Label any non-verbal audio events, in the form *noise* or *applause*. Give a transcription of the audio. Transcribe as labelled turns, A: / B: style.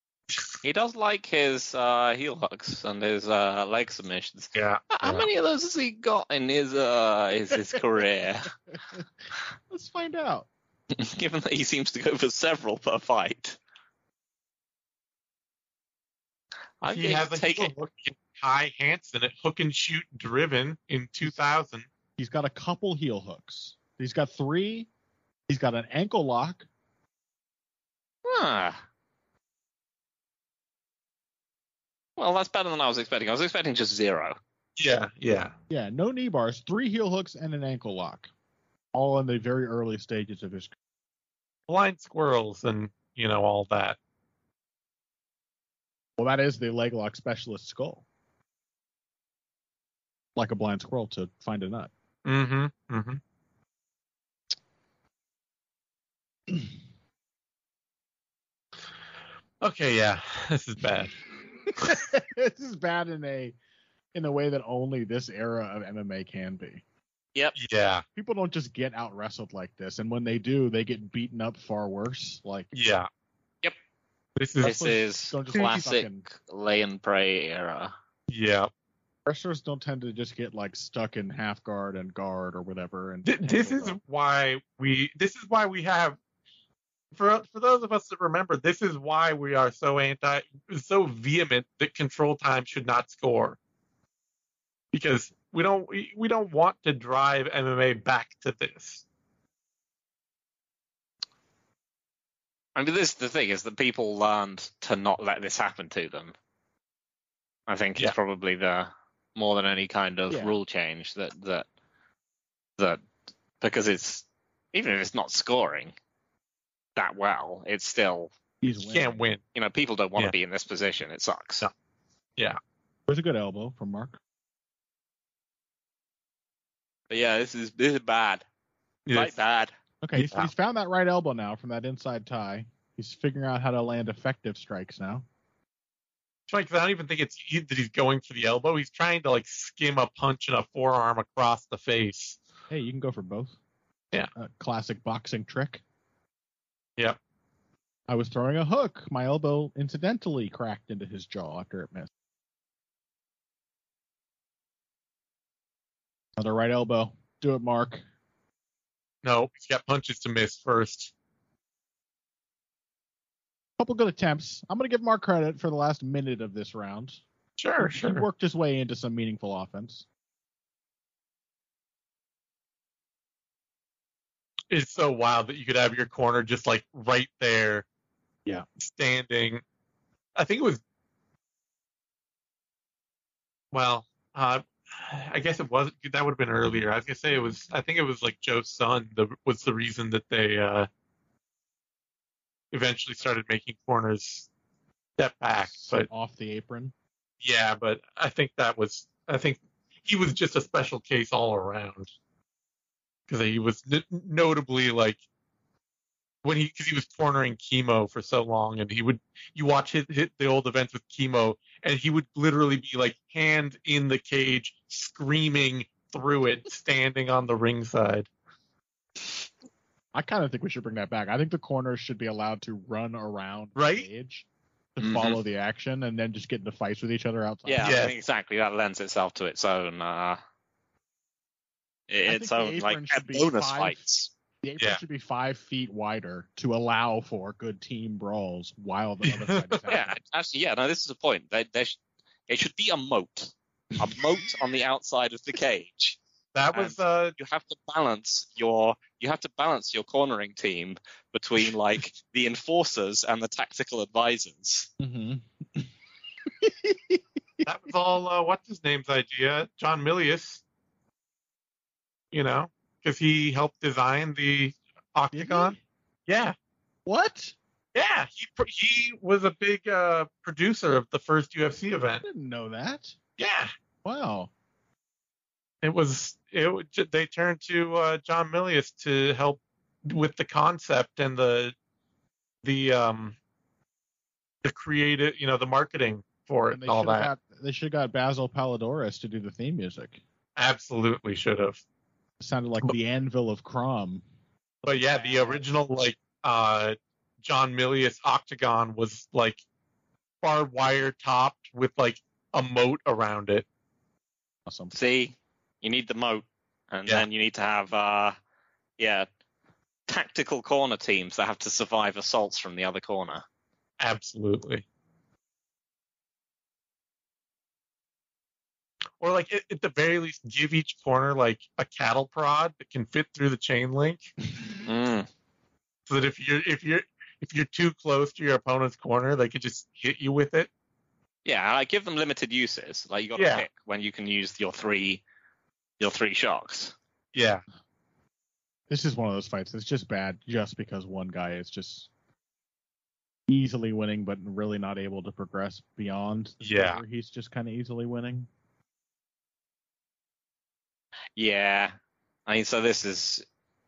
A: He does like his uh, heel hooks and his uh, leg submissions.
B: Yeah.
A: How- How
B: Yeah.
A: many of those has he got in his uh,
B: *laughs*
A: his, his career? *laughs*
C: Let's find out.
A: Given that he seems to go for several per fight. I
B: he has a
A: take
B: heel
A: it.
B: hook in Kai Hansen at Hook and Shoot Driven in 2000.
C: He's got a couple heel hooks. He's got three. He's got an ankle lock.
A: Ah. Well, that's better than I was expecting. I was expecting just zero.
B: Yeah, yeah.
C: Yeah, no knee bars, three heel hooks, and an ankle lock, all in the very early stages of his.
B: Blind squirrels and you know all that.
C: Well, that is the leg lock specialist skull, like a blind squirrel to find a nut.
B: Mm-hmm. Mm-hmm. *clears throat* Okay, yeah, *laughs* this is bad.
C: this is bad in a in a way that only this era of MMA can be.
B: Yeah,
C: People don't just get out wrestled like this, and when they do, they get beaten up far worse. Like
B: yeah.
A: Yep.
B: This is
A: This
C: what-
A: is
C: don't just
A: classic
C: fucking-
A: lay and pray era.
B: yeah.
C: wrestlers don't tend to just get like stuck in half guard and guard or whatever. And
B: Th- this is why we. This is why we have. For for those of us that remember, this is why we are so anti, so vehement that control time should not score. Because we don't we, we don't want to drive MMA back to this.
A: I mean, this the thing is that people learned to not let this happen to them. I think
B: Yeah.
A: it's probably the more than any kind of
C: Yeah.
A: rule change that that that because it's even if it's not scoring that well, it's still
C: he's
B: You
C: winning.
B: can't win.
A: you know people don't want to
B: Yeah.
A: be in this position. It sucks.
B: No.
C: There's a good elbow from Mark.
A: But yeah, this is this is bad.
B: Yes.
A: Like bad.
C: Okay, he's,
B: Yeah.
C: he's found that right elbow now from that inside tie. He's figuring out how to land effective strikes now.
B: Because I don't even think it's he- that he's going for the elbow. He's trying to like skim a punch and a forearm across the face.
C: Hey, you can go for both.
B: Yeah.
C: A classic boxing trick.
B: Yep.
C: I was throwing a hook. My elbow incidentally cracked into his jaw after it missed. Another right elbow. Do it, Mark.
B: No, he's got punches to miss first.
C: Couple good attempts. I'm going to give Mark credit for the last minute of this round.
B: Sure,
C: He worked his way into some meaningful offense.
B: It's so wild that you could have your corner just like right there.
C: Yeah.
B: Standing. I think it was. Well, uh, I guess it was that would have been earlier. I was gonna say it was. I think it was like Joe's son that was the reason that they uh, eventually started making corners step back. But
C: off the apron.
B: Yeah, but I think that was I think he was just a special case all around because he was n- notably like when he because he was cornering chemo for so long, and he would you watch hit, hit the old events with chemo, and he would literally be like hand in the cage, screaming through it, standing on the ring side.
C: I kind of think we should bring that back. I think the corners should be allowed to run around
B: Right? Mm-hmm.
C: the cage to
A: Mhm.
C: follow the action and then just get into fights with each other outside.
A: Yeah,
B: Yeah.
A: I think exactly. That lends itself to its own, uh, i-
C: think
A: its
C: the
A: own like
C: apron should be
A: bonus
C: five-
A: fights.
C: The apron
B: Yeah.
C: should be five feet wider to allow for good team brawls while the other side
B: *laughs*
C: is
A: Yeah,
C: happening.
A: actually, yeah. No, this is a point. There, there sh- it should be a moat, a moat on the outside of the cage.
B: That was
A: And-
B: uh
A: You have to balance your you have to balance your cornering team between like the enforcers and the tactical advisors.
B: that was all uh, what's his name's idea, John Milius. You know, because he helped design the
C: Did he?
B: octagon. Yeah,
C: What?
B: yeah. He pr- he was a big uh, producer of the first UFC
C: I
B: event.
C: didn't know that.
B: Yeah,
C: Wow.
B: it was it. wa- j- They turned to uh, John Milius to help with the concept and the the um the creative, you know, the marketing for it
C: And
B: and all
C: should have
B: that.
C: Got, they should have got Basil Paladoris to do the theme music.
B: Absolutely should have.
C: It sounded like
B: But-
C: the anvil of Crom.
B: But yeah, the original like uh John Milius octagon was like barbed wire topped with like a moat around it.
C: Awesome.
A: See, you need the moat, and
B: Yeah.
A: then you need to have uh, yeah, tactical corner teams that have to survive assaults from the other corner.
B: Absolutely. Or like at, at the very least, give each corner like a cattle prod that can fit through the chain link,
A: Mm.
B: so that if you're if you're if you're too close to your opponent's corner, they could just hit you with it.
A: Yeah, like give them limited uses. Like you got to
B: Yeah.
A: pick when you can use your three, your three shocks.
B: Yeah.
C: This is one of those fights that's just bad just because one guy is just easily winning but really not able to progress beyond the point
B: Yeah.
C: where he's just kind of easily winning.
A: Yeah. I mean, so this is,